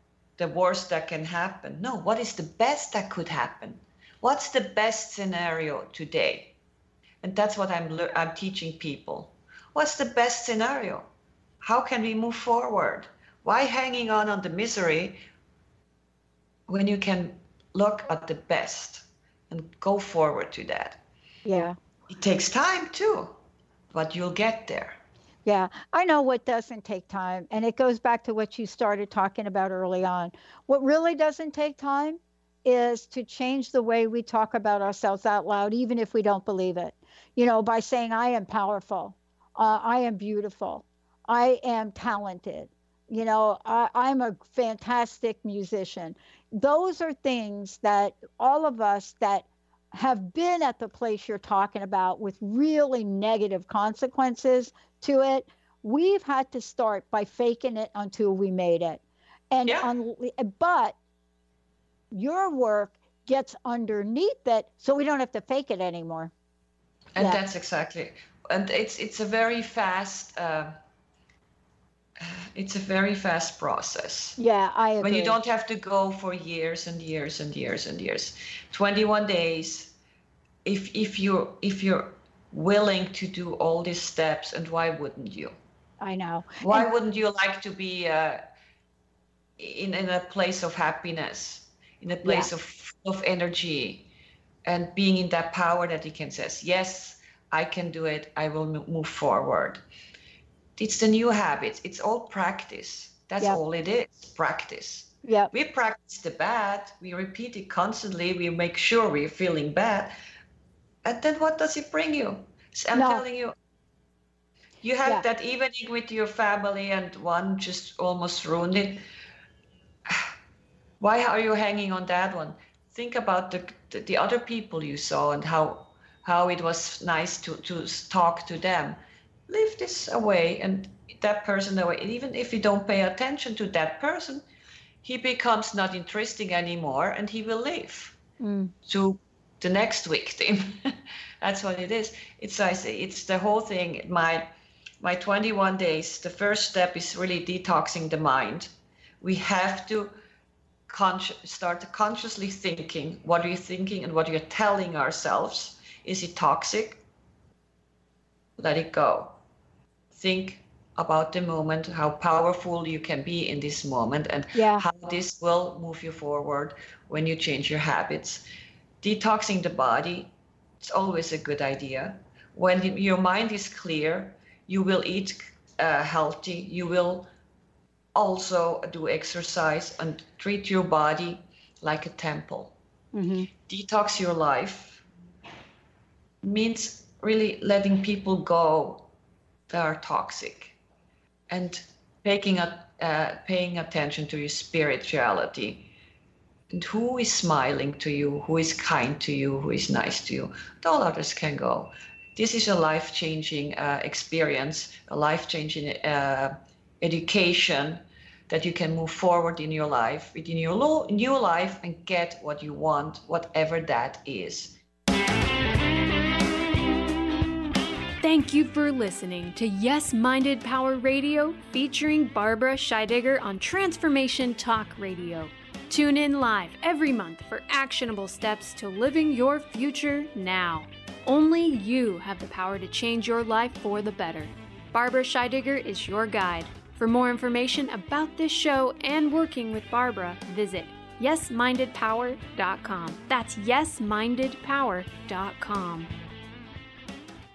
the worst that can happen no what is the best that could happen what's the best scenario today and that's what i'm i'm teaching people what's the best scenario how can we move forward why hanging on on the misery when you can look at the best and go forward to that Yeah. it takes time too but you'll get there Yeah, I know what doesn't take time. And it goes back to what you started talking about early on. What really doesn't take time is to change the way we talk about ourselves out loud, even if we don't believe it. You know, by saying, I am powerful, uh, I am beautiful, I am talented, you know, I, I'm a fantastic musician. Those are things that all of us that have been at the place you're talking about with really negative consequences to it, we've had to start by faking it until we made it. And un- but your work gets underneath it so we don't have to fake it anymore. And Yeah. that's exactly, and it's it's a very fast. Uh, it's a very fast process. Yeah, I agree. When you don't have to go for years and years and years and years, 21 days. If if you're if you're willing to do all these steps, and why wouldn't you? I know. Why And- wouldn't you like to be uh, in in a place of happiness, in a place Yeah. of of energy, and being in that power that you can says, yes, I can do it. I will move forward. It's the new habits. It's all practice. That's Yeah. all it is. Practice. Yeah. We practice the bad. We repeat it constantly. We make sure we're feeling bad. And then what does it bring you? I'm No. telling you, you have Yeah. that evening with your family and one just almost ruined it. Why are you hanging on that one? Think about the, the, the other people you saw and how how it was nice to, to talk to them. Leave this away and that person away. And even if you don't pay attention to that person, he becomes not interesting anymore and he will leave Mm. to the next victim. That's what it is. It's I say it's the whole thing. My my 21 days. The first step is really detoxing the mind. We have to start consciously thinking. What are you thinking and what you're telling ourselves? Is it toxic? Let it go. Think about the moment, how powerful you can be in this moment, and Yeah. how this will move you forward when you change your habits. Detoxing the body, it's always a good idea. When your mind is clear, you will eat uh, healthy, you will also do exercise and treat your body like a temple. Mm-hmm. Detox your life means really letting people go that are toxic and paying, a, uh, paying attention to your spirituality and who is smiling to you, who is kind to you, who is nice to you. All others can go. This is a life changing uh, experience, a life changing uh, education that you can move forward in your life, within your lo- new life, and get what you want, whatever that is. Thank you for listening to Yes Minded Power Radio featuring Barbara Scheidegger on Transformation Talk Radio. Tune in live every month for actionable steps to living your future now. Only you have the power to change your life for the better. Barbara Scheidegger is your guide. For more information about this show and working with Barbara, visit yesmindedpower.com. That's yesmindedpower.com.